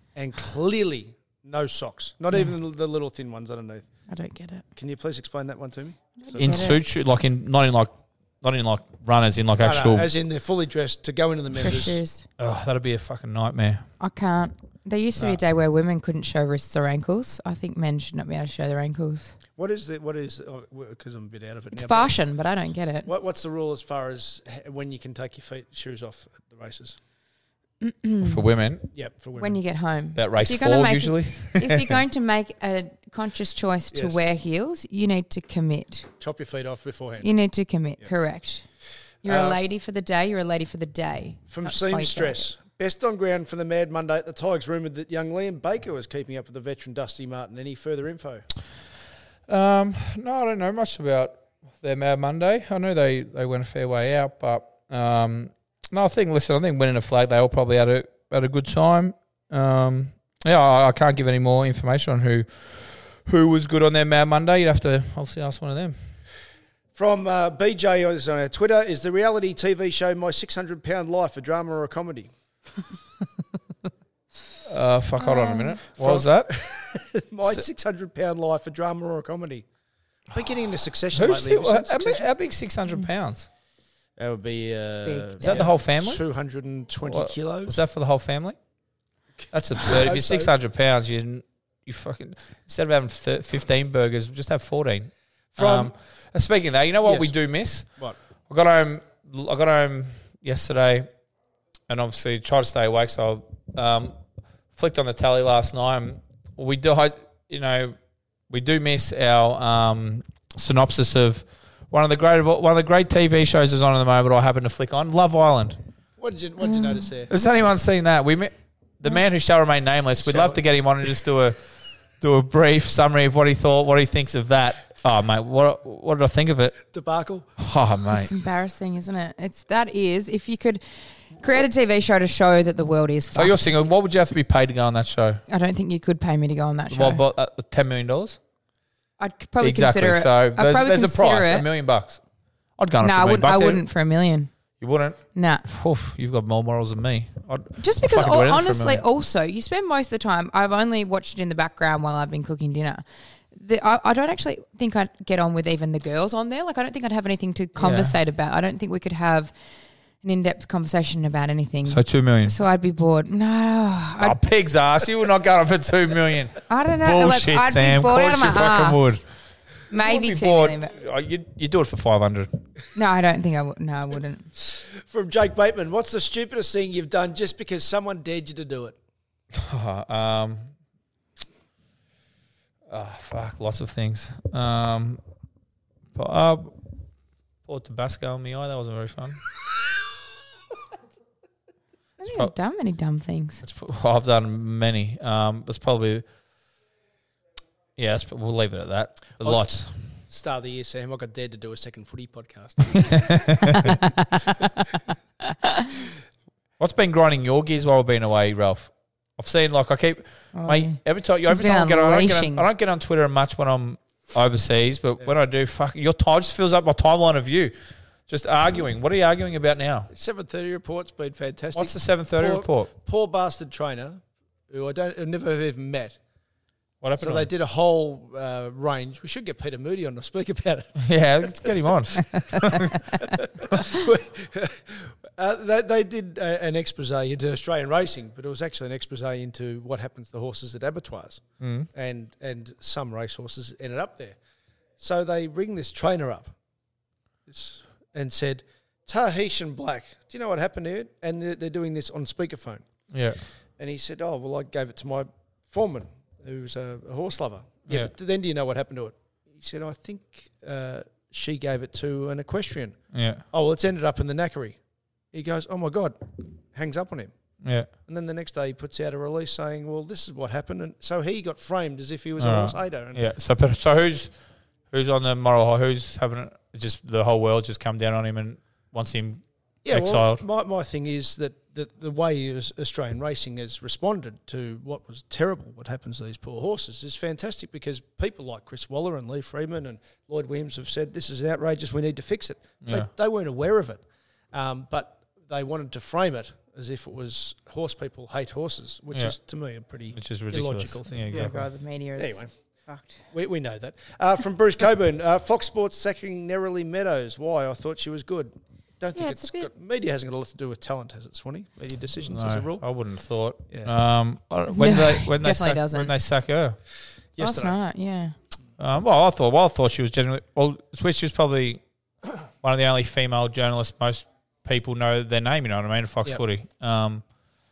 and clearly no socks, not even the, the little thin ones underneath. I don't get it. Can you please explain that one to me? in Get it. suture, like in not in like not in like runners, in like No, no, actual. as in they're fully dressed to go into the For members. shoes. oh, that'd be a fucking nightmare. I can't. There used to be a day where women couldn't show wrists or ankles. I think men should not be able to show their ankles. What is the what is because I'm a bit out of it It's now. but fashion, but I don't get it. What, what's the rule as far as h- when you can take your feet shoes off at the races? Hmm. for women. Yep, for women. When you get home, About race If you're four gonna make- usually. if you're going to make a conscious choice to Yes. wear heels, you need to commit. chop your feet off beforehand. You need to commit. Correct. You're Uh, a lady for the day. You're a lady for the day. From not slave Seamstress. Best on ground from the Mad Monday at the Tigers. Rumoured that young Liam Baker was keeping up with the veteran Dusty Martin. Any further info? Um, no, I don't know much about their Mad Monday. I know they, they went a fair way out, but um, no, I think listen, I think winning a flag, they all probably had a had a good time. Um, yeah, I, I can't give any more information on who who was good on their Mad Monday. You'd have to obviously ask one of them. From uh, BJ is on our Twitter, is the reality TV show My 600 Pound Life a drama or a comedy? Uh, fuck, hold Um, on a minute. What was that? My 600 Pound Life a drama or a comedy? We're getting into succession Who's lately. Have you seen the, how, big, Succession? how big six hundred pounds? That would be. Uh, Big. Is that the whole family? 220 What- um, kilos. Was that for the whole family? That's absurd. if you're hope so. six hundred pounds, you you fucking instead of having thir- fifteen burgers, just have fourteen. Um, From- and speaking of that, you know what we Yes. do miss. What? I got home. I got home yesterday, and obviously tried to stay awake. So I um, flicked on the tally last night. and We do, I- you know, we do miss our um, synopsis of one of the great one of the great TV shows is on at the moment. I happen to flick on Love Island. What did you, what did Hmm. you notice there? Has anyone seen that? We met the man who shall remain nameless. We'd love to get him on and just do a do a brief summary of what he thought, what he thinks of that. Oh mate, what what did I think of it? Debacle. Oh It's mate, embarrassing, isn't it? It's that is if you could create a TV show to show that the world is. so Fucked, you're single. What would you have to be paid to go on that show? I don't think you could pay me to go on that show. Well, but, uh, ten million dollars. I'd c- probably Exactly. consider it. So I'd there's, probably there's a consider price, it. a million bucks. I'd go on it No, for a I million wouldn't. bucks. I wouldn't for a million. You wouldn't. Nah. Oof, you've got more morals than me. I'd, Just I'd because, fucking do anything for a honestly, oh, million. also you spend most of the time. I've only watched it in the background while I've been cooking dinner. The, I, I don't actually think I'd get on with even the girls on there. Like, I don't think I'd have anything to conversate about. I don't think we could have an in-depth conversation about anything. so So, two million. I'd be bored. No, I'd, oh, pig's ass. You would not go on for two million. I don't know. like, Ah, Bullshit, I'd Sam. Be bored course out of my you fucking ass. would. Maybe I'd be two bored. million, Oh, you'd, you'd do it for 500. but no, I don't think I would. No, I wouldn't. From Jake Bateman, what's the stupidest thing you've done just because someone dared you to do it? um, ah, fuck, lots of things. Um, but, uh, poured Tabasco on me eye. That wasn't very fun. I think I've done many dumb things. It's, pro- I've done many. Um, it's probably, yeah, it's, we'll leave it at that. But Oh. Lots. Start of the year, Sam. I got dared to do a second footy podcast. What's been grinding your gears while we've been away, Ralph? I've seen like I keep Oh, mate every time you Mm. He's every been time I get, on, I, don't get on, unleashing. I don't get on Twitter much when I'm overseas, but when I do, fuck your time just fills up my timeline of you. Just arguing. What are you arguing about now? 7.30 report's been fantastic. What's the 7:30 Poor- report? Poor bastard trainer, who I don't, I've never even met. What happened? So to they him? did a whole uh, range. We should get Peter Moody on to speak about it. Yeah, let's get him on. Uh, they, they did a, an expose into Australian racing, but it was actually an expose into what happens to horses at abattoirs, mm. and and some racehorses ended up there. So they ring this trainer up, It's- and said, "Tahitian Black, do you know what happened here?" And they're, they're doing this on speakerphone. yeah, And he said, "Oh well, I gave it to my foreman, who's a, a horse lover." Yeah. Yeah. But then do you know what happened to it? He said, "I think uh, she gave it to an equestrian. Yeah. Oh, well, it's ended up in the knackery. He goes, oh my God, hangs up on him. Yeah. And then the next day he puts out a release saying, well, this is what happened. And so he got framed as if he was All a right. horse aider. And Yeah. So, but- so who's who's on the moral high? Who's having it? Just the whole world just come down on him and wants him. Yeah, exiled. Well, my, my thing is that the, the way is- Australian racing has responded to what was terrible, what happens to these poor horses, is fantastic because people like Chris Waller and Lee Freeman and Lloyd Williams have said, this is outrageous, we need to fix it. Yeah. They, they weren't aware of it, um, but they wanted to frame it as if it was horse people hate horses, which Yeah. is to me a pretty Which is ridiculous. illogical thing. Yeah, exactly. God, the media is Anyway. fucked. We, we know that. Uh, from Bruce Coburn, uh, Fox Sports sacking Nerily Meadows. Why? I thought she was good. Don't think Yeah, it's, it's a got, media hasn't got a lot to do with talent, has it, Swanee? Media decisions as a No, Oh. rule. I wouldn't have thought. Yeah. Um, I don't- when they when they definitely sack, when doesn't. they sack her. Last Yesterday. night, yeah. Um, well, I thought well, I thought she was generally well. It's weird, she was probably one of the only female journalists most people know their name. You know what I mean? Fox Yep. Footy. Um,